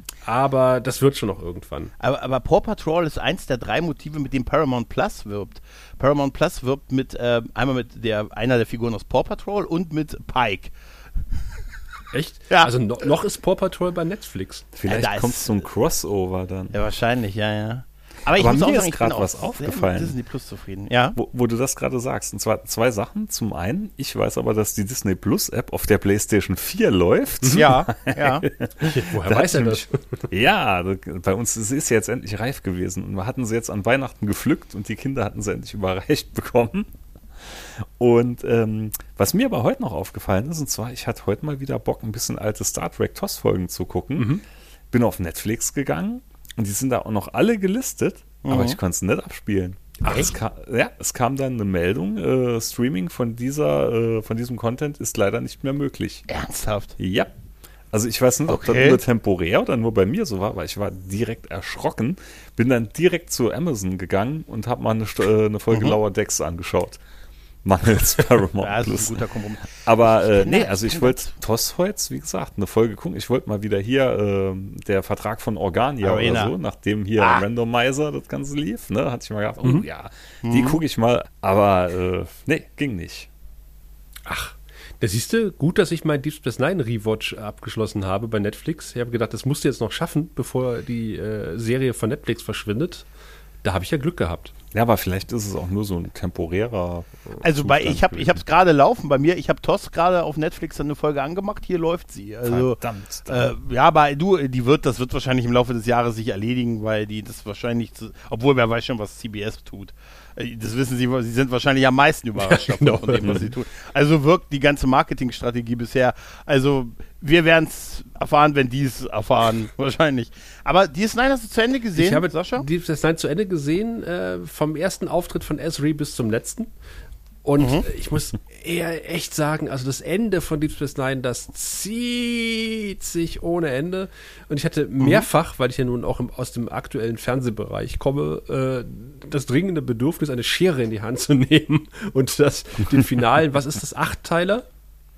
aber das wird schon noch irgendwann. Aber, aber Paw Patrol ist eins der drei Motive, mit dem Paramount Plus wirbt. Paramount Plus wirbt mit äh, einmal mit der einer der Figuren aus Paw Patrol und mit Pike. Echt? Ja. Also no, noch ist Paw Patrol bei Netflix. Vielleicht da ist- kommt es zum Crossover dann. Ja, wahrscheinlich, ja, ja. Aber ich Aber muss mir auch ist sagen, ich auch was aufgefallen. Disney Plus zufrieden. Ja. Wo, wo du das gerade sagst. Und zwar zwei Sachen. Zum einen, ich weiß aber, dass die Disney Plus App auf der PlayStation 4 läuft. Ja, ja. Woher Da weiß er das? Ja, bei uns sie ist sie jetzt endlich reif gewesen und wir hatten sie jetzt an Weihnachten gepflückt und die Kinder hatten sie endlich überreicht bekommen. Und ähm, was mir aber heute noch aufgefallen ist, und zwar, ich hatte heute mal wieder Bock, ein bisschen alte Star Trek TOS-Folgen zu gucken. Mhm. Bin auf Netflix gegangen und die sind da auch noch alle gelistet, Mhm. aber ich konnte es nicht abspielen. Ach, es kam, ja, es kam dann eine Meldung, äh, Streaming von dieser, äh, von diesem Content ist leider nicht mehr möglich. Ernsthaft. Ja. Also ich weiß nicht, ob Okay. das nur temporär oder nur bei mir so war, weil ich war direkt erschrocken. Bin dann direkt zu Amazon gegangen und habe mal eine, äh, eine Folge Lower Decks angeschaucht. Mangels Paramount Mhm. Ja, das ist Plus. ein guter Kompromiss. Aber äh, nee, also ich wollte TOS heute, wie gesagt, eine Folge gucken. Ich wollte mal wieder hier ähm, der Vertrag von Organia Arena. oder so, nachdem hier Ah. Randomizer das Ganze lief, ne, hatte ich mal gedacht, oh Mhm. ja, die gucke ich mal. Aber äh, nee, ging nicht. Ach, da siehst du, gut, dass ich mein Deep Space Nine Rewatch abgeschlossen habe bei Netflix. Ich habe gedacht, das musst du jetzt noch schaffen, bevor die äh, Serie von Netflix verschwindet. Da habe ich ja Glück gehabt. Ja, aber vielleicht ist es auch nur so ein temporärer. äh, Also bei ich habe ich habe es gerade laufen bei mir. Ich habe TOS gerade auf Netflix eine Folge angemacht. Hier läuft sie. Also Verdammt. äh, ja, aber du, die wird, das wird wahrscheinlich im Laufe des Jahres sich erledigen, weil die das wahrscheinlich, zu, obwohl wer weiß schon, was CBS tut. Äh, Das wissen sie, sie sind wahrscheinlich am meisten überrascht davon, Genau. von dem, was sie tun. Also wirkt die ganze Marketingstrategie bisher. Also wir werden es erfahren, wenn die es erfahren, wahrscheinlich. Aber die ist nein, hast du zu Ende gesehen, ich habe Sascha? Deep Space Nine zu Ende gesehen, äh, vom ersten Auftritt von Esri bis zum letzten. Und Mhm. ich muss eher echt sagen, also das Ende von Deep Space Nine, das zieht sich ohne Ende. Und ich hatte Mhm. mehrfach, weil ich ja nun auch im, aus dem aktuellen Fernsehbereich komme, äh, das dringende Bedürfnis, eine Schere in die Hand zu nehmen und das, den finalen, was ist das, Achtteiler?